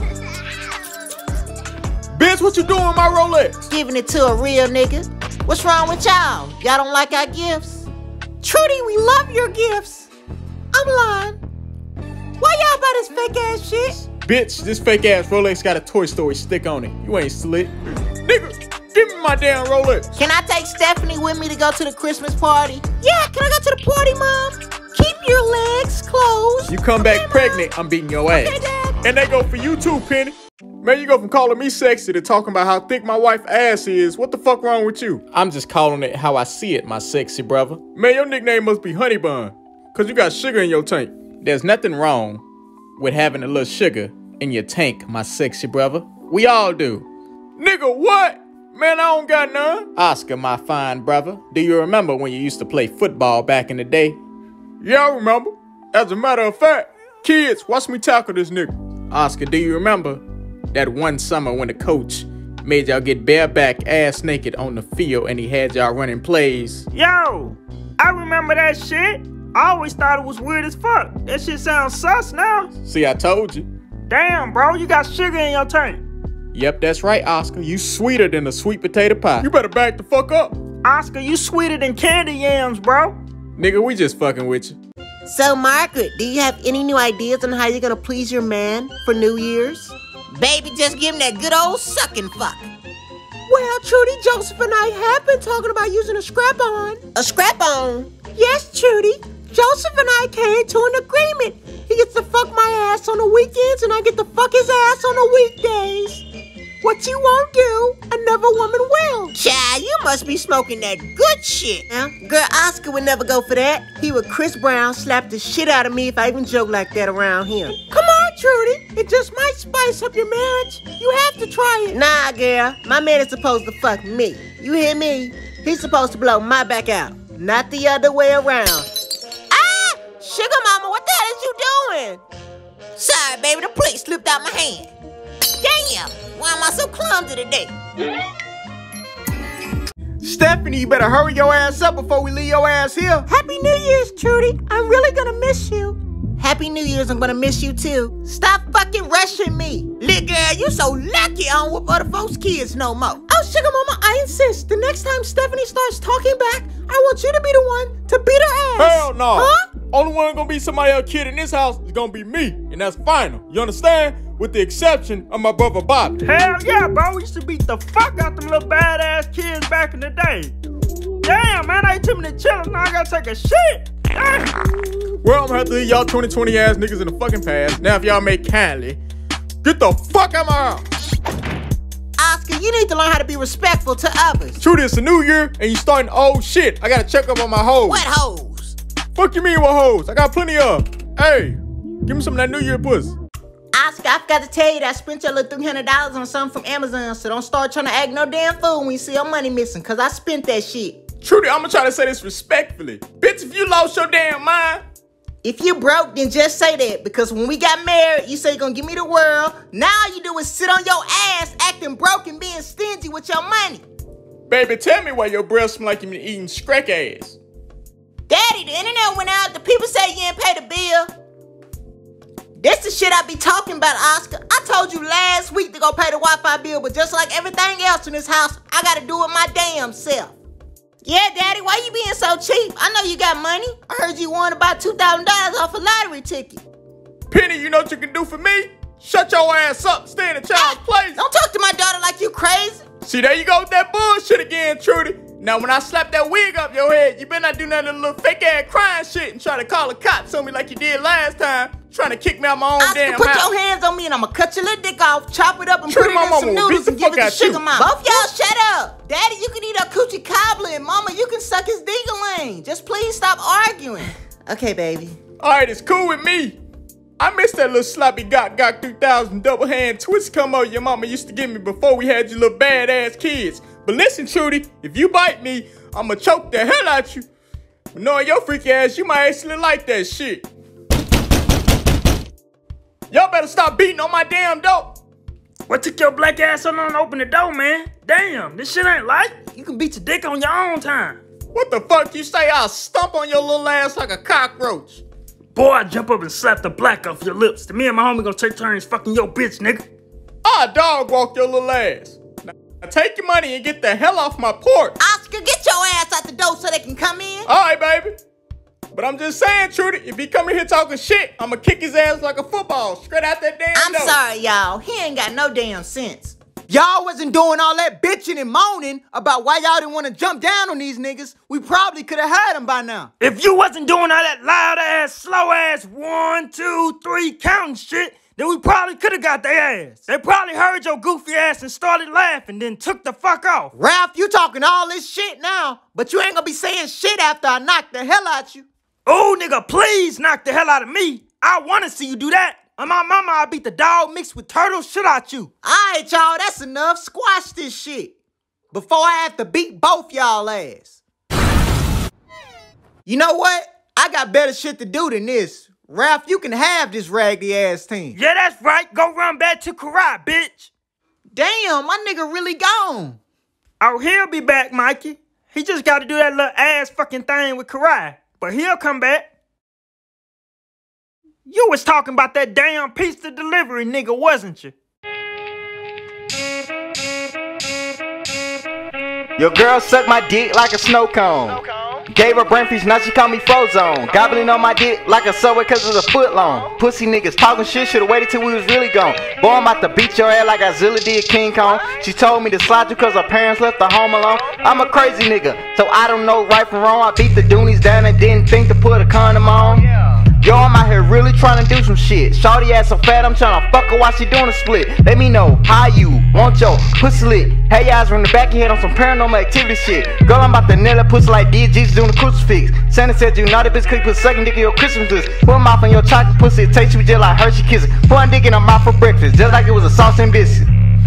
Bitch, what you doing with my Rolex? Giving it to a real nigga. What's wrong with y'all? Y'all don't like our gifts? Trudy, we love your gifts. I'm lying. Why y'all buy this fake ass shit? Bitch, this fake ass Rolex got a Toy Story stick on it. You ain't slick. Nigga, give me my damn Rolex. Can I take Stephanie with me to go to the Christmas party? Yeah, can I go to the party, Mom? Keep your legs closed. You come Okay, back Mom. pregnant, I'm beating your ass. Okay, Dad. And they go for you too, Penny. Man, you go from calling me sexy to talking about how thick my wife ass is. What the fuck wrong with you? I'm just calling it how I see it, my sexy brother. Man, your nickname must be Honey Bun. Cause you got sugar in your tank. There's nothing wrong with having a little sugar in your tank, my sexy brother. We all do. Nigga, what? Man, I don't got none. Oscar, my fine brother, do you remember when you used to play football back in the day? Yeah, I remember. As a matter of fact, kids, watch me tackle this nigga. Oscar, do you remember that one summer when the coach made y'all get bareback ass naked on the field and he had y'all running plays? Yo, I remember that shit. I always thought it was weird as fuck. That shit sounds sus now. See, I told you. Damn, bro, you got sugar in your tank. Yep, that's right, Oscar. You sweeter than a sweet potato pie. You better back the fuck up. Oscar, you sweeter than candy yams, bro. Nigga, we just fucking with you. So, Margaret, do you have any new ideas on how you're gonna please your man for New Year's? Baby, just give him that good old sucking fuck. Well, Trudy, Joseph and I have been talking about using a scrap on. A scrap on? Yes, Trudy. Joseph and I came to an agreement. He gets to fuck my ass on the weekends and I get to fuck his ass on the weekdays. What you won't do, another woman will. Child, you must be smoking that good shit. Huh? Girl, Oscar would never go for that. He would Chris Brown slap the shit out of me if I even joke like that around him. Come on, Trudy. It just might spice up your marriage. You have to try it. Nah, girl. My man is supposed to fuck me. You hear me? He's supposed to blow my back out, not the other way around. Ah! Suga mama, what the hell is you doing? Sorry, baby, the plate slipped out my hand. Damn! Why am I so clumsy today? Stephanie, you better hurry your ass up before we leave your ass here. Happy New Year's, Trudy. I'm really gonna miss you. Happy New Year's, I'm gonna miss you too. Stop fucking rushing me. Little girl, you so lucky I don't whip other folks' kids no more. Oh, Suga mama, I insist. The next time Stephanie starts talking back, I want you to be the one to beat her ass. Hell no. Huh? Only one gonna be somebody else kid in this house is gonna be me, and that's final. You understand? With the exception of my brother Bob. Hell yeah, bro. We used to beat the fuck out them little badass kids back in the day. Damn, man, I ain't too many chillin', now I gotta take a shit. Well, I'm gonna have to leave y'all 2020 ass niggas in the fucking past. Now, if y'all make kindly, get the fuck out my house. Oscar, you need to learn how to be respectful to others. True, it's a new year and you starting old shit. I gotta check up on my hoes. What hoes? Fuck you mean what hoes? I got plenty of. Hey, give me some of that new year puss. Oscar, I forgot to tell you that I spent your little $300 on something from Amazon, so don't start trying to act no damn fool when you see your money missing, because I spent that shit. Trudy, I'm gonna try to say this respectfully. Bitch, if you lost your damn mind. If you broke, then just say that. Because when we got married, you say you're gonna give me the world. Now all you do is sit on your ass, acting broke and being stingy with your money. Baby, tell me why your breath smell like you been eating scrack ass. Daddy, the internet went out. The people say you didn't pay the bill. This the shit I be talking about, Oscar. I told you last week to go pay the Wi-Fi bill, but just like everything else in this house, I gotta do it my damn self. Yeah, Daddy, why you being so cheap? I know you got money. I heard you won about $2,000 off a lottery ticket. Penny, you know what you can do for me? Shut your ass up, stay in a child's ah, place. Don't talk to my daughter like you crazy. See, there you go with that bullshit again, Trudy. Now, when I slap that wig up your head, you better not do none of the little fake ass crying shit and try to call the cops on me like you did last time, trying to kick me out my own Oscar, damn put house. your hands on me and I'm gonna cut your little dick off, chop it up and Trudy, put it in some noodles and give it to Suga Mama. Both y'all shut up. Daddy, you can eat a coochie cobbler and Mama, you can suck his dingaling. Just please stop arguing. Okay, baby. All right, it's cool with me. I miss that little sloppy got got 3000 double hand twist combo your mama used to give me before we had you little badass kids. But listen, Trudy, if you bite me, I'ma choke the hell out you. But knowing your freaky ass, you might actually like that shit. Y'all better stop beating on my damn door. What took your black ass so long to open the door, man? Damn, this shit ain't light. You can beat your dick on your own time. What the fuck you say? I'll stomp on your little ass like a cockroach. Boy, I jump up and slap the black off your lips. Then me and my homie gonna take turns fucking your bitch, nigga. I dog walk your little ass. Now take your money and get the hell off my porch. Oscar, get your ass out the door so they can come in. All right, baby. But I'm just saying, Trudy, if he come in here talking shit, I'ma kick his ass like a football straight out that damn I'm door. sorry, y'all. He ain't got no damn sense. Y'all wasn't doing all that bitching and moaning about why y'all didn't want to jump down on these niggas. We probably could have had them by now. If you wasn't doing all that loud ass, slow ass, one, two, three counting shit, then we probably could have got their ass. They probably heard your goofy ass and started laughing, then took the fuck off. Ralph, you talking all this shit now, but you ain't gonna be saying shit after I knock the hell out you. Oh, nigga, please knock the hell out of me. I wanna see you do that. On my mama, I beat the dog mixed with turtle shit out you. Alright, y'all, that's enough. Squash this shit. Before I have to beat both y'all ass. You know what? I got better shit to do than this. Ralph, you can have this raggedy ass team. Yeah, that's right. Go run back to Karai, bitch. Damn, my nigga really gone. Oh, he'll be back, Mikey. He just got to do that little ass fucking thing with Karai. But he'll come back. You was talking about that damn pizza delivery nigga, wasn't you? Your girl sucked my dick like a snow cone. Gave her brain freeze, now she call me Frozone. Gobbling on my dick like a subway cause it's a foot long. Pussy niggas talking shit, should've waited till we was really gone. Boy, I'm about to beat your ass like Godzilla did King Kong. She told me to slide you cause her parents left her home alone. I'm a crazy nigga, so I don't know right from wrong. I beat the Doonies down and didn't think to put a condom on. Yo, I'm out here really trying to do some shit. Shawty ass so fat, I'm trying to fuck her while she doing a split. Let me know how you want your pussy lit. Hey, eyes from the back of your head on some paranormal activity shit. Girl, I'm about to nail that pussy like D. Jesus doing the crucifix. Santa said you naughty bitch, could put sucking dick in your Christmas list. Put a mouth on your chocolate pussy, it tastes you just like Hershey Kisses. Put a dick in her mouth for breakfast, just like it was a sauce and biscuit.